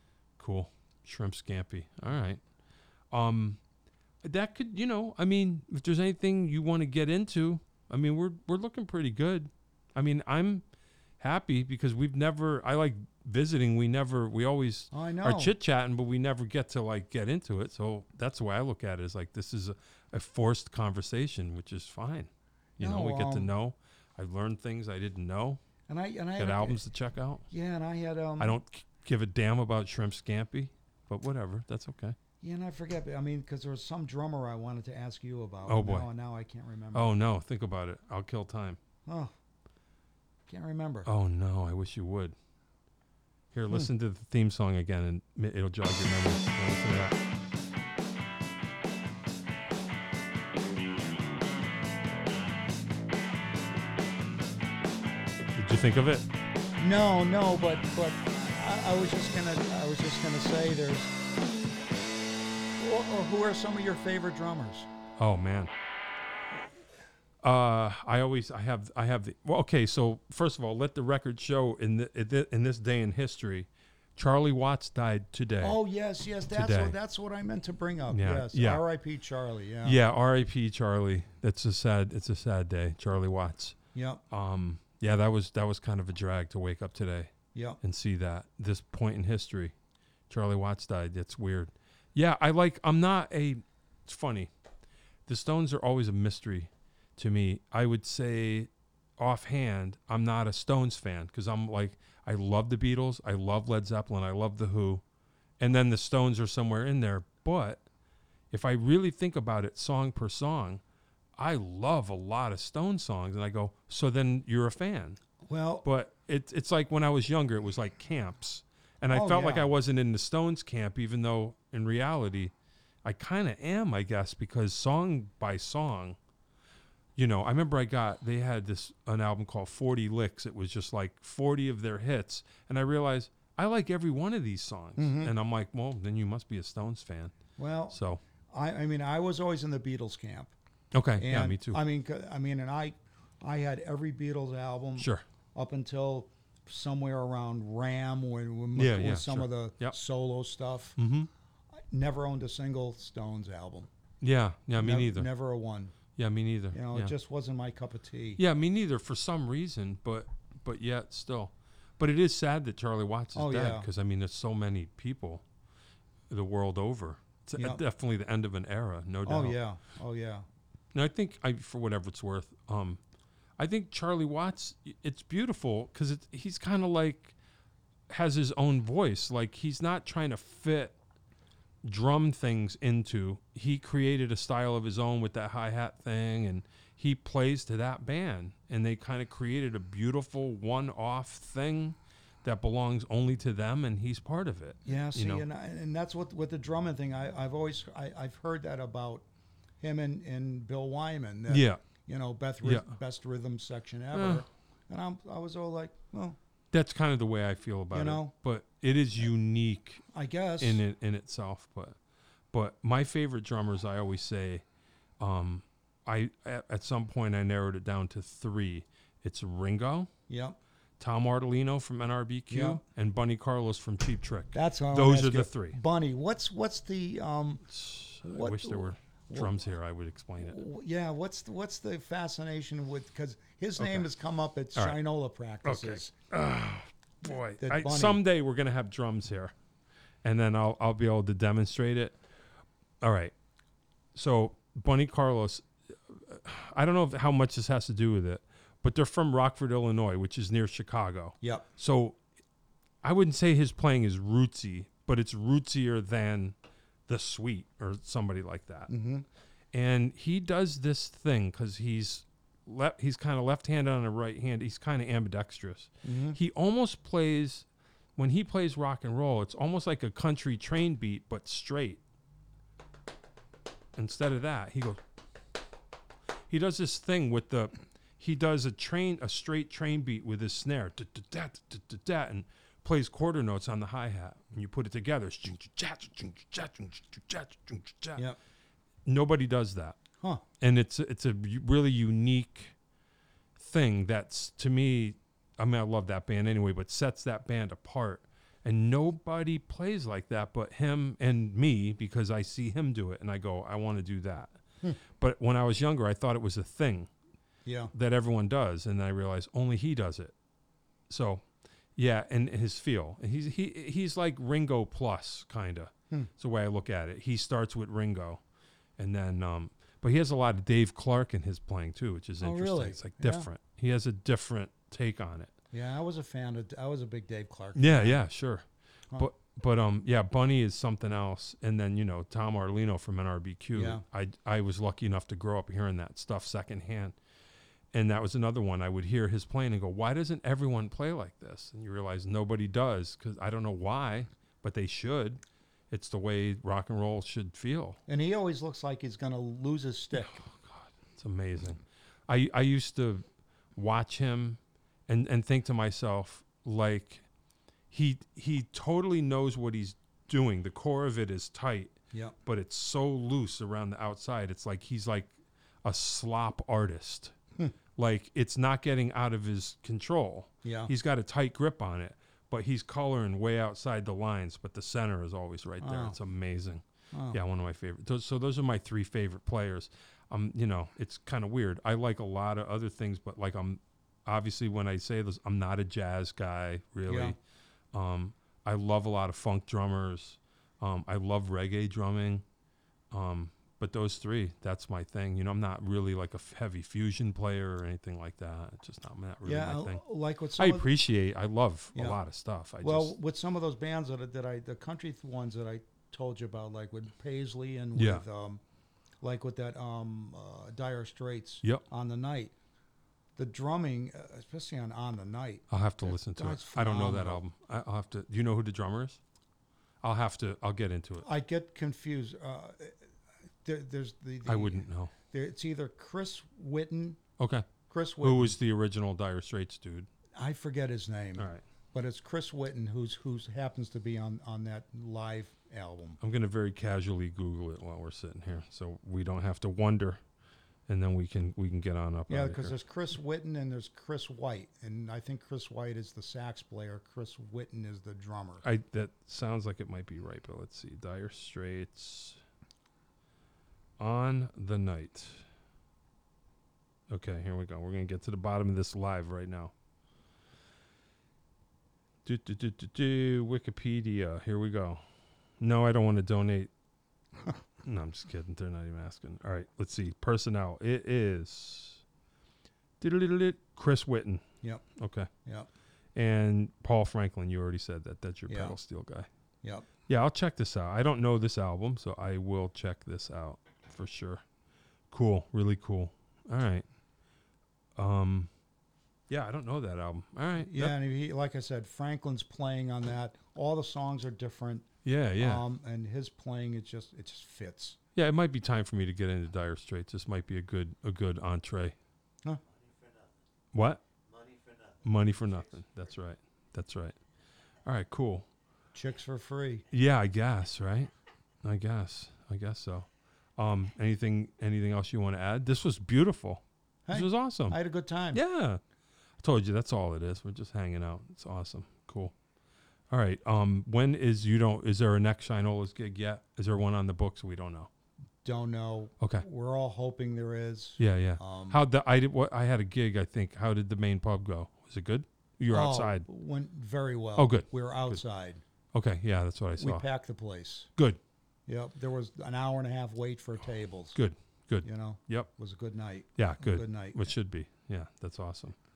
Cool. Shrimp scampi. All right. Um that could, you know, I mean, if there's anything you want to get into, I mean, we're we're looking pretty good. I mean, I'm happy because we've never I like visiting. We never we always I know. are chit-chatting, but we never get to like get into it. So that's the way I look at it is like this is a, a forced conversation, which is fine. You know, No, we get to um, know. I learned things I didn't know. and I and I Got had, albums to check out. Yeah, and I had um. I don't c- give a damn about shrimp scampi, but whatever. That's okay. Yeah, and I forget. but I mean, because there was some drummer I wanted to ask you about. Oh, and boy. Now, now I can't remember. Oh no, think about it. I'll kill time. Oh, Can't remember. Oh no, I wish you would. Here, listen to the theme song again, and mi- it'll jog your memory. Now listen to that. Did you think of it? No, no, but but I, I was just gonna I was just gonna say there's Who, uh, who are some of your favorite drummers? Oh man. Uh, I always I have I have the well okay so first of all let the record show in the, in thi- in this day in history, Charlie Watts died today. Oh yes, yes, that's Today. what that's what I meant to bring up. Yeah, Yes, yeah. R.I.P. Charlie. Yeah. yeah, R.I.P. Charlie. That's a sad it's a sad day. Charlie Watts. Yep. Um, yeah, that was that was kind of a drag to wake up today Yep. and see that this point in history, Charlie Watts died. That's weird. Yeah, I like. I'm not a. It's funny. The Stones are always a mystery to me. I would say, offhand, I'm not a Stones fan because I'm like I love the Beatles, I love Led Zeppelin, I love the Who, and then the Stones are somewhere in there. But if I really think about it, song per song. I love a lot of Stone songs, and I go. So then you're a fan Well, but it, it's like when I was younger, it was like camps, and I Oh, felt like yeah. I wasn't in the Stones camp, even though in reality, I kind of am, I guess, because song by song, you know. I remember I got they had this an album called Forty Licks. It was just like forty of their hits, and I realized I like every one of these songs, Mm-hmm. and I'm like, well, then you must be a Stones fan. well, So I, I mean, I was always in the Beatles camp. okay, And yeah, me too. I mean, 'cause- I mean, and I, I had every Beatles album. sure, Up until somewhere around Ram, when when, Yeah, when yeah, some sure. of the Yep. solo stuff. Mm-hmm. I never owned a single Stones album. yeah, yeah, me Nev- neither. Never a one. Yeah, me neither. You know, yeah. it just wasn't my cup of tea. Yeah, me neither for some reason, but but yet still. But it is sad that Charlie Watts is Oh, dead yeah. because I mean there's so many people the world over. It's Yep. definitely the end of an era, no doubt. Oh yeah. Oh yeah. And I think I for whatever it's worth, um I think Charlie Watts y- it's beautiful cuz it he's kind of like has his own voice. Like he's not trying to fit drum things into. He created a style of his own with that hi hat thing, and he plays to that band. And they kind of created a beautiful one off thing that belongs only to them, and he's part of it. Yeah, see, know? and, I, and that's what with the drumming thing. I, I've always I, I've heard that about him and, and Bill Wyman. That, Yeah. you know, best Yeah. best rhythm section ever. And I'm, I was all like, well, That's kind of the way I feel about know? it. But it is unique I guess. in it in itself. But but my favorite drummers, I always say, um, I at, at some point I narrowed it down to three. It's Ringo. Yep, Tom Artolino from NRBQ Yeah. and Bunny Carlos from Cheap Trick. that's how. Those are the three. Bunny, what's what's the um, I what- wish there were drums here. I would explain it. w- yeah, what's the, what's the fascination with because his name has come up at All right. Shinola practices. Boy, that I, Bunny- someday we're gonna have drums here, and then I'll I'll be able to demonstrate it. All right. So Bunny Carlos, I don't know if, how much this has to do with it, but they're from Rockford, Illinois, which is near Chicago. Yep. So I wouldn't say his playing is rootsy, but it's rootsier than the Sweet or somebody like that. And he does this thing because he's le- he's kind of left-handed on a right hand. He's kind of ambidextrous. He almost plays when he plays rock and roll. It's almost like a country train beat, but straight. Instead of that, he goes. He does this thing with the. He does a train, a straight train beat with his snare, da, da, da, da, da, da, and plays quarter notes on the hi hat. And you put it together. Uh, Yep. Nobody does that Huh. and it's it's a u- really unique thing that's to me I mean I love that band anyway but sets that band apart and nobody plays like that but him and me because I see him do it and I go I want to do that but when I was younger I thought it was a thing Yeah. that everyone does and I realized only he does it so yeah and his feel he's he he's like Ringo plus kind of Hmm. it's the way I look at it he starts with Ringo and then um but he has a lot of Dave Clark in his playing too which is Oh, interesting really? it's like Yeah. different he has a different take on it Yeah. I was a fan of. I was a big Dave Clark. yeah yeah sure but but um yeah Bunny is something else and then you know Tom Arlino from NRBQ Yeah. I I was lucky enough to grow up hearing that stuff secondhand and that was another one I would hear his playing and go, why doesn't everyone play like this? And you realize nobody does because I don't know why, but they should. It's the way rock and roll should feel. And he always looks like he's gonna lose his stick. It's amazing. I I used to watch him and and think to myself like he he totally knows what he's doing. The core of it is tight, Yep. but it's so loose around the outside. It's like he's like a slop artist. like it's not getting out of his control. Yeah. He's got a tight grip on it, but he's coloring way outside the lines, but the center is always right there. Wow. It's amazing. Wow. Yeah, one of my favorite. Those, so those are my three favorite players. Um, you know, it's kind of weird. I like a lot of other things, but like I'm obviously when I say this, I'm not a jazz guy really. Yeah. Um, I love a lot of funk drummers. Um, I love reggae drumming. Um, but those three, that's my thing. You know, I'm not really like a f- heavy fusion player or anything like that. It's just not, not really yeah, my I- thing. like with some I of- appreciate. I love Yeah. a lot of stuff. I well just with some of those bands that I, that I the country th- ones that I told you about, like with Paisley and Yeah. with um, like with that um, uh, Dire Straits. Yep. On the night, the drumming, uh, especially on on the night. I'll have to listen to it. that's I don't know that album. phenomenal. I- I'll have to. Do you know who the drummer is? I'll have to. I'll get into it. I get confused. Uh, there, there's the, the I wouldn't know. There, it's either Chris Whitten, Okay. Chris Who Whitten. was the original Dire Straits dude? I forget his name, All right. but it's Chris Whitten who's who's happens to be on on that live album. I'm gonna very casually Google it while we're sitting here, so we don't have to wonder, and then we can we can get on up. Yeah, outta because here. there's Chris Whitten and there's Chris White, and I think Chris White is the sax player. Chris Whitten is the drummer. I that sounds like it might be right, but let's see. Dire Straits on the night. Okay, here we go. We're gonna get to the bottom of this live right now. Do, do, do, do, do. Wikipedia. Here we go. No, I don't want to donate. no, I'm just kidding. They're not even asking. All right, let's see. Personnel. It is Chris Whitten. Yep. Okay. Yep, And Paul Franklin. You already said that. That's your Yeah. pedal steel guy. yep. Yeah, I'll check this out. I don't know this album, so I will check this out for sure. Cool, really cool. All right. Um Yeah, I don't know that album. All right. Yeah, that- and he, like I said, Franklin's playing on that. All the songs are different. yeah, yeah. Um, and his playing, it just it just fits. yeah, it might be time for me to get into Dire Straits. This might be a good a good entree. Money for nothing. What? Money for nothing. Money for nothing. That's right. That's right. All right, cool. Chicks for free. Yeah, I guess, right? I guess. I guess so. Um anything anything else you want to add? This was beautiful. This Hey, was awesome. I had a good time. Um, Yeah. I told you that's all it is. We're just hanging out. It's awesome. Cool. All right. Um when is you don't is there a next Shinola's gig yet? Is there one on the books? We don't know. Don't know. Okay. We're all hoping there is. Yeah, yeah. Um, How the I did what I had a gig, I think. How did the main pub go? Was it good? You were Oh, outside. Went very well. Oh, good. We were outside. Okay, yeah, that's what I We saw. packed the place. Good. Yep. There was an hour and a half wait for tables. Good. Good. You know, Yep. it was a good night. Yeah, good. Good night. Which should be. Yeah, that's awesome.